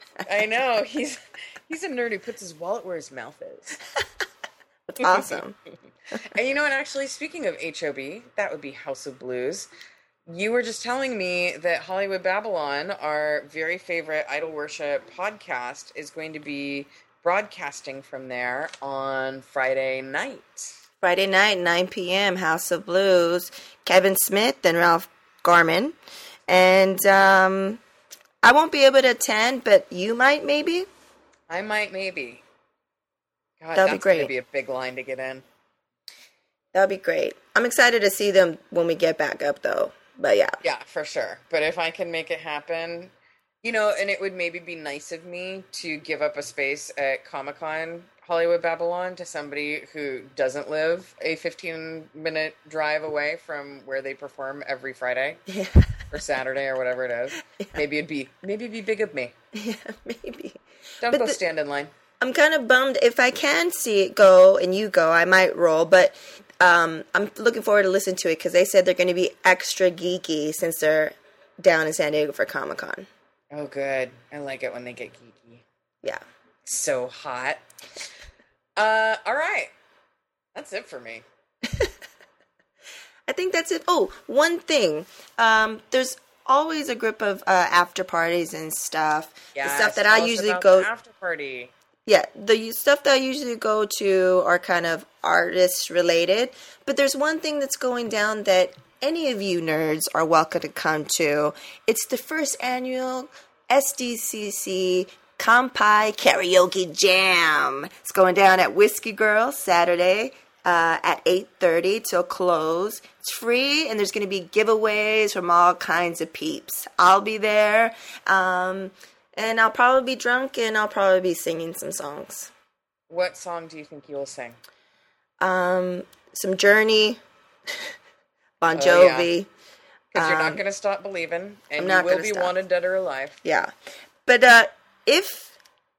I know he's he's a nerd who puts his wallet where his mouth is. That's awesome. And you know what? Actually, speaking of HOB, that would be House of Blues. You were just telling me that Hollywood Babble On, our very favorite idol worship podcast, is going to be broadcasting from there on Friday night. Friday night, 9 p.m., House of Blues. Kevin Smith and Ralph Garman. And um, I won't be able to attend, but you might maybe. I might maybe. God, That'll be that's going to great. be a big line to get in. That'll be great. I'm excited to see them when we get back up, though. But yeah, Yeah, for sure. But if I can make it happen, you know, and it would maybe be nice of me to give up a space at Comic Con Hollywood Babble On to somebody who doesn't live a 15 minute drive away from where they perform every Friday yeah, or Saturday or whatever it is. Maybe it'd be maybe it'd be big of me. yeah, maybe. Don't But go the- stand in line. I'm kind of bummed. If I can see it go and you go, I might roll. But um, I'm looking forward to listen to it because they said they're going to be extra geeky since they're down in San Diego for Comic Con. Oh, good. I like it when they get geeky. Yeah. So hot. Uh, all right. That's it for me. I think that's it. Oh, one thing. Um, there's always a group of uh, after parties and stuff. the stuff that I usually go. after party. Yeah, the stuff that I usually go to are kind of artist related. But there's one thing that's going down that any of you nerds are welcome to come to. It's the first annual SDCC Kanpai Karaoke Jam. It's going down at Whiskey Girl Saturday uh, at 8.30 till close. It's free, and there's going to be giveaways from all kinds of peeps. I'll be there. Um, and I'll probably be drunk and I'll probably be singing some songs. What song do you think you will sing? Um, some Journey, Bon Oh, yeah. Jovi. Because you're Um, not going to stop believing, and you will be stop. wanted dead or alive. yeah. But uh, if